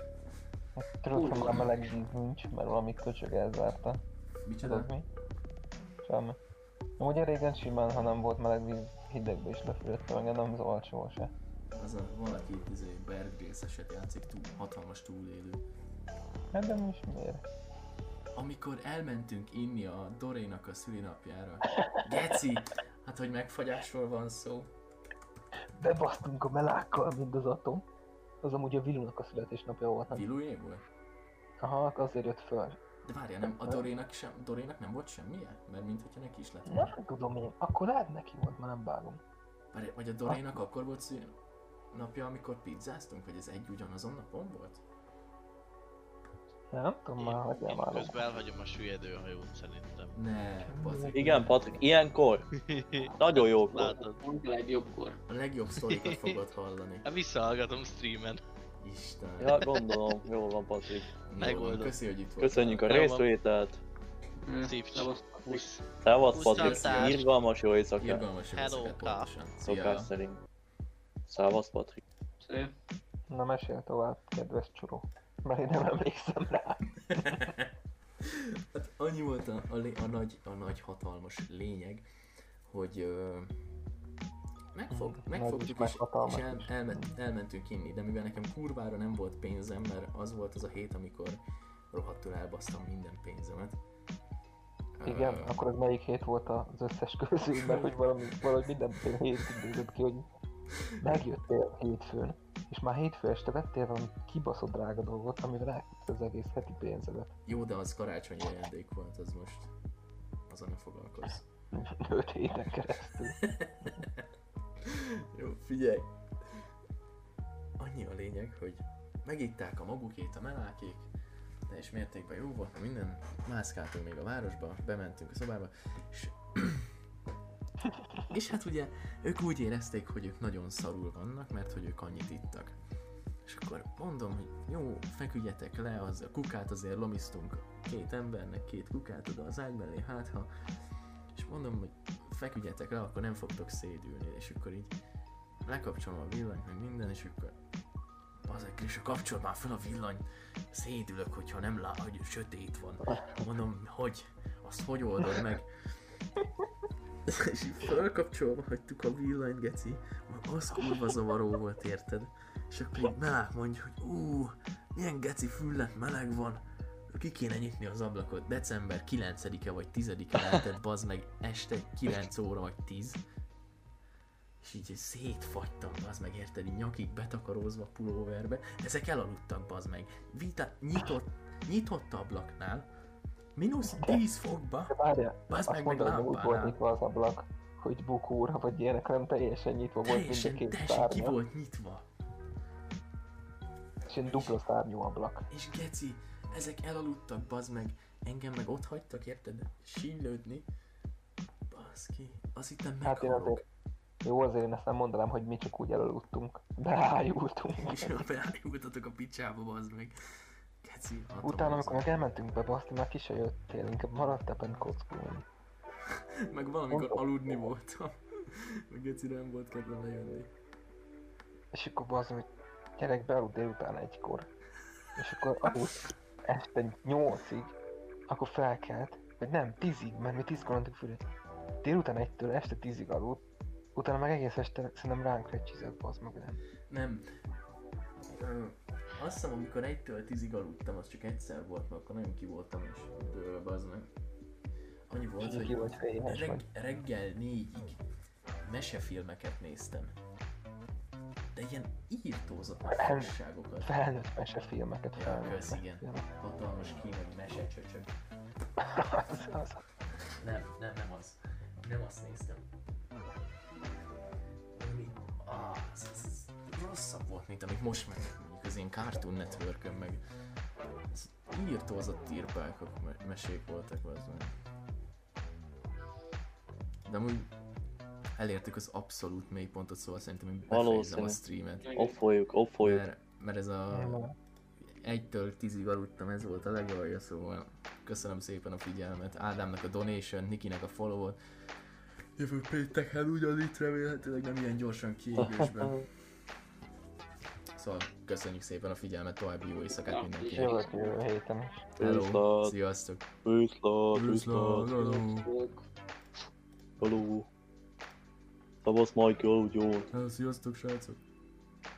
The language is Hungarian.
Hát, Tudod, hogy már meleg víz nincs, mert valami köcsög elzárta. Tudod Micsoda? mi? Semmi. Ugye régen simán, ha nem volt meleg víz, hidegbe is lefürödtem, engem nem zavart sohasem. Az a valaki itt izé Bear Grylls-eset játszik, túl, hatalmas túlélő. Hát de most miért? Amikor elmentünk inni a Dorénak a szülinapjára. Geci! Hát, hogy megfagyásról van szó. Bebasztunk a melákkal, mint az atom. Az amúgy a Vilunak a születésnapja volt, nem? Vilújé volt? Aha, azért jött föl. De várjál, nem, a Dorénak, sem, Dorénak nem volt semmije? Mert mint hogyha neki is lett volna. Nem tudom én, akkor lehet neki volt, már nem vágom. Várj, vagy a Dorénak akkor volt szüli napja, amikor pizzáztunk, vagy ez egy ugyanazon napon volt? Nem, nem tudom már, hagyjál Én már. közben elhagyom a süllyedő hajót szerintem. Ne, Patrik. Igen, Patrik, ilyenkor nagyon jók volt. Látod? Pont a legjobbkor. A legjobb sztorikat fogod hallani. Hát visszahallgatom streamen. Isten. Ja, gondolom, jól van Patrik. Jó, megoldott. Köszi, hogy itt voltál. Köszönjük a Jól van. részvételt. Mm, Szívcs. szevasztok. Pusz. Szevasz, Patrik, Pusztantás. irgalmas jó éjszakát. Irgalmas Hello, részeket Ka. pontosan. Szokás Szia. szerint. Szevasz, Patrik. Szép. Na mesél tovább, kedves csuró. Mert én nem emlékszem rá. hát annyi volt a, a, lé- a, nagy, a nagy hatalmas lényeg, hogy ö, megfog, Hmm, Nagy is, megfogtuk meg és, hatalmas és el, is. elment, elmentünk inni, de mivel nekem kurvára nem volt pénzem, mert az volt az a hét, amikor rohadtul elbasztam minden pénzemet. Igen, Ö, akkor az melyik hét volt az összes közül, mert hogy valami, valahogy minden fél hét időzött ki, hogy megjöttél hétfőn, és már hétfő este vettél valami kibaszott drága dolgot, amivel elküldted az egész heti pénzedet. Jó, de az karácsonyi ajándék volt, az most azon ne foglalkozz. 5 héten keresztül. Jó, figyelj! Annyi a lényeg, hogy megitták a magukét a melákék, teljes mértékben jó volt, meg minden, mászkáltunk még a városba, bementünk a szobába, és... és hát ugye, ők úgy érezték, hogy ők nagyon szarul vannak, mert hogy ők annyit ittak. És akkor mondom, hogy jó, feküdjetek le, az a kukát azért lomisztunk két embernek, két kukát oda az ágy mellé, hát ha... És mondom, hogy feküdjetek le, akkor nem fogtok szédülni, és akkor így lekapcsolom a villanyt, meg minden, és akkor azért és kapcsol már fel a villany, szédülök, hogyha nem lá, hogy sötét van. Mondom, hogy, azt hogy oldod meg? és így felkapcsolva hagytuk a villanyt, geci, Ma az kurva zavaró volt, érted? És akkor így melák mondja, hogy ú, milyen geci füllet meleg van, ki kéne nyitni az ablakot. December 9-e vagy 10-e lehetett, bazd meg este 9 óra vagy 10. És így szétfagytam, bazd meg, érted? Így nyakig betakarózva pulóverbe. Ezek elaludtak, bazd meg. Vita, nyitott, nyitott ablaknál, mínusz 10 fokba, De várjál, bazd azt meg, meg mondod, hogy úgy volt lámpánál. nyitva az ablak, hogy bukóra, vagy ilyenek, nem teljesen nyitva volt mind a Teljesen, két teljesen ki szárnya. volt nyitva. És egy dupla szárnyú ablak. És geci, ezek elaludtak, bazd meg. Engem meg ott hagytak, érted? Sínylődni. Baszki, azt hittem Hát én meghalok. azért... Jó, azért én ezt nem mondanám, hogy mi csak úgy elaludtunk. Beájultunk. És már beállultatok a picsába, bazd meg. Geci, hatalmas. Utána, amikor meg elmentünk be, baszti, már ki se jöttél, inkább maradtál bent kockulni. Meg valamikor aludni voltam. Meg geci nem volt kedvem lejönni. És akkor bazd, hogy gyerek bealud délután egykor. És akkor aludt este nyolcig, akkor felkelt, vagy nem, tízig, mert mi tízkor mentünk fürödni. Délután egytől este tízig aludt, utána meg egész este szerintem ránk recsizett, bazd meg nem. Nem. Ö, azt hiszem, amikor 1-től 10-ig aludtam, az csak egyszer volt, mert akkor nagyon ki voltam, és dőlve az meg. Annyi volt, Ki hogy vagy fényes reg- vagy. reggel négyig mesefilmeket néztem. De ilyen írtózatlan fasságokat. Felnőtt mesefilmeket, Ja, felnőtt kösz, igen. mesefilmeket. Hatalmas kínai mesecsöcsök. Az- az- Nem, nem, nem az. Nem azt néztem. Ami, ah, ez, ez, ez rosszabb volt, mint amit most meg mondjuk az én Cartoon network meg ez írtózott írpákok me- mesék voltak az meg. De amúgy elértük az abszolút mélypontot, szóval szerintem én befejezem Valószínű. a streamet. Offoljuk, offoljuk. Mert, mert ez a Nem. 1-től 10-ig aludtam, ez volt a legalja, szóval köszönöm szépen a figyelmet. Ádámnak a donation, Nikinek a follow-ot. Jövő pénteken ugyanitt remélhetőleg nem ilyen gyorsan kiégésben. Szóval köszönjük szépen a figyelmet, további jó éjszakát mindenkinek. Jövök jövő héten is. Hello, Viszlát. sziasztok! Üszlát, Viszlát, üszlát, hello. alú. Szevasz, Mike, aludj jól. Hello, sziasztok srácok!